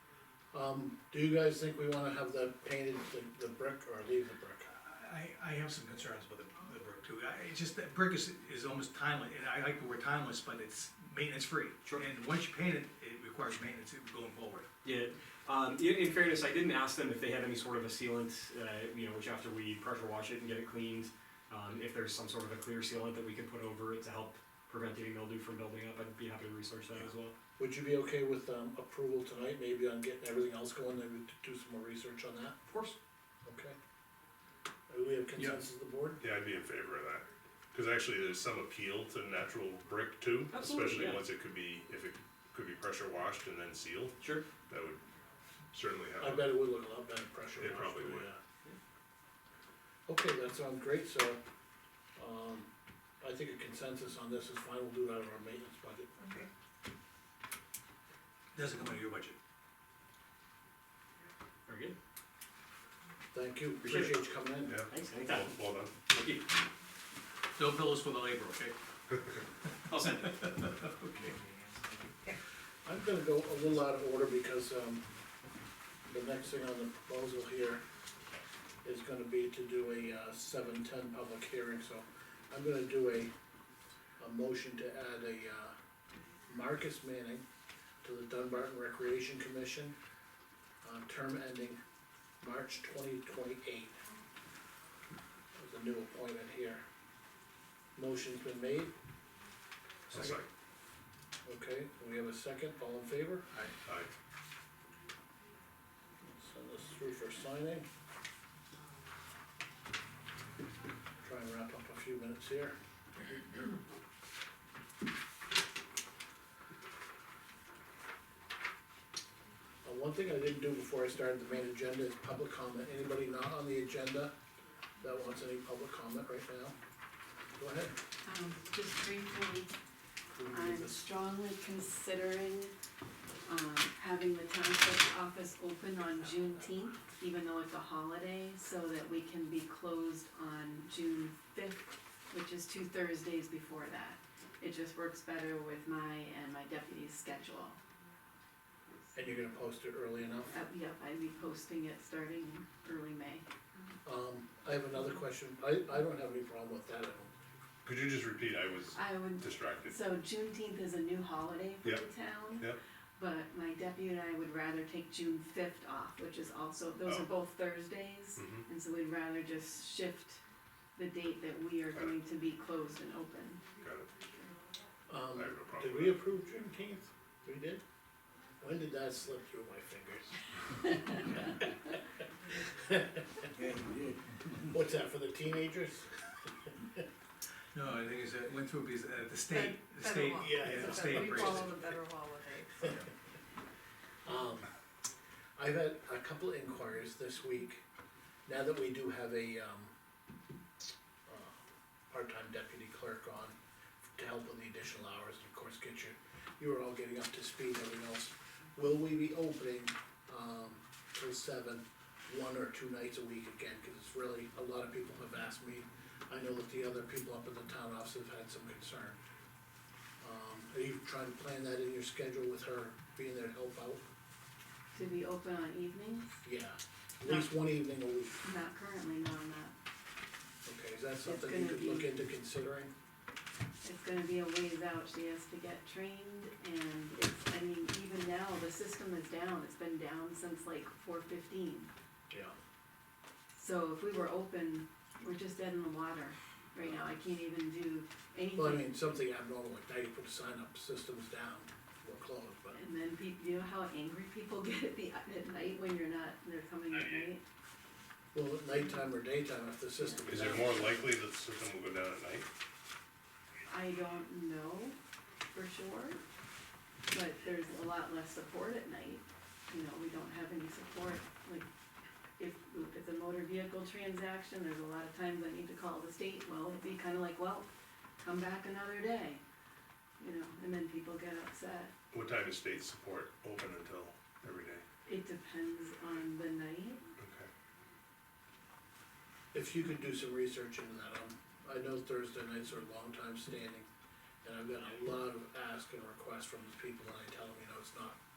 Um, do you guys think we wanna have that painted, the, the brick, or leave the brick? I, I have some concerns about the, the brick too, I, it's just, that brick is, is almost timeless, and I like the word timeless, but it's maintenance free. Sure. And once you paint it, it requires maintenance going forward. Yeah, um, in, in fairness, I didn't ask them if they had any sort of a sealant, uh, you know, which after we pressure wash it and get it cleaned, um, if there's some sort of a clear sealant that we could put over it to help prevent any mildew from building up, I'd be happy to research that as well. Would you be okay with, um, approval tonight, maybe on getting everything else going, maybe to do some more research on that, Of course. okay? Uh, Do we have consensus of the board? Yeah, I'd be in favor of that, cause actually there's some appeal to natural brick too, Absolutely, especially yeah. once it could be, if it could be pressure washed and then sealed, Sure. that would certainly I help. bet it would look a lot better pressure. It washed, probably but would. yeah. Okay, that sounds great, so, um, I think a consensus on this is fine, we'll do that on our maintenance budget. Doesn't come out of your budget. Very good. Thank you, Appreciate it. appreciate you coming in. Yeah, Thanks. well, Anytime. well done. Thank you. Don't bill us for the labor, okay? I'll send it. Okay. I'm gonna go a little out of order because, um, the next thing on the proposal here is gonna be to do a, uh, seven-ten public hearing, so I'm gonna do a, a motion to add a, uh, Marcus Manning to the Dunbarton Recreation Commission, uh, term ending March twenty twenty-eight. There's a new appointment here. Motion's been made, It's like, okay, we have a second, all in favor? I, Send this through for signing. Try and wrap up a few minutes here. Uh, one thing I didn't do before I started the main agenda is public comment, anybody not on the agenda that wants any public comment right now? Go ahead. Um, just briefly, Who would do I'm this? strongly considering, um, having the township's office open on Juneteenth, even though it's a holiday, so that we can be closed on June fifth, which is two Thursdays before that. It just works better with my and my deputy's schedule. And you're gonna post it early enough? Uh, yep, I'd be posting it starting early May. Um, I have another question, I, I don't have any problem with that, I don't could you just repeat, I was I would distracted, So Juneteenth is a new holiday for the Yep. town. Yep. But my deputy and I would rather take June fifth off, which is also, those Oh. are both Thursdays. Mhm. And so we'd rather just shift the date that we are Got it. going to be closed and open. got it, Um, I have no problem did with we approve Juneteenth? We did? When did that slip through my fingers? What's that, for the teenagers? No, I think it's, it went through, because, uh, the state, the Federal state, law. yeah, the state We raised follow it. the federal holiday. Um, I've had a couple of inquiries this week, now that we do have a, um, uh, part-time deputy clerk on to help with the additional hours, and of course, get your, you are all getting up to speed, and everything else. Will we be opening, um, till seven, one or two nights a week again, cause it's really, a lot of people have asked me. I know that the other people up in the town office have had some concern. Um, are you trying to plan that in your schedule with her being there to help out? To be open on evenings? Yeah, at least one evening a week, Not currently, no, I'm not. okay, is that something you gonna could look be- into considering? It's gonna be a ways out. She has to get trained and it's, I mean, even now, the system is down. It's been down since like four fifteen. Yeah. So if we were open, we're just dead in the water right now, I can't even do Well, I anything. mean, something abnormal like that, you put a sign up, systems down, we're closed, but, And then people, you know how angry people get at the, at night when you're not, they're coming at night? well, at nighttime or daytime, if the system is is it down. more likely that the system will go down at night? I don't know for sure, but there's a lot less support at night. You know, we don't have any support, like, if, if it's a motor vehicle transaction, there's a lot of times I need to call the state, well, it'd be kinda like, well, come back another day. You know, and then people get upset. What time is state support open until every day? It depends on the night. Okay. If you could do some research into that, um, I know Thursday nights are a long time standing, and I've got a lot of ask and requests from the people, and I tell them, you know, it's not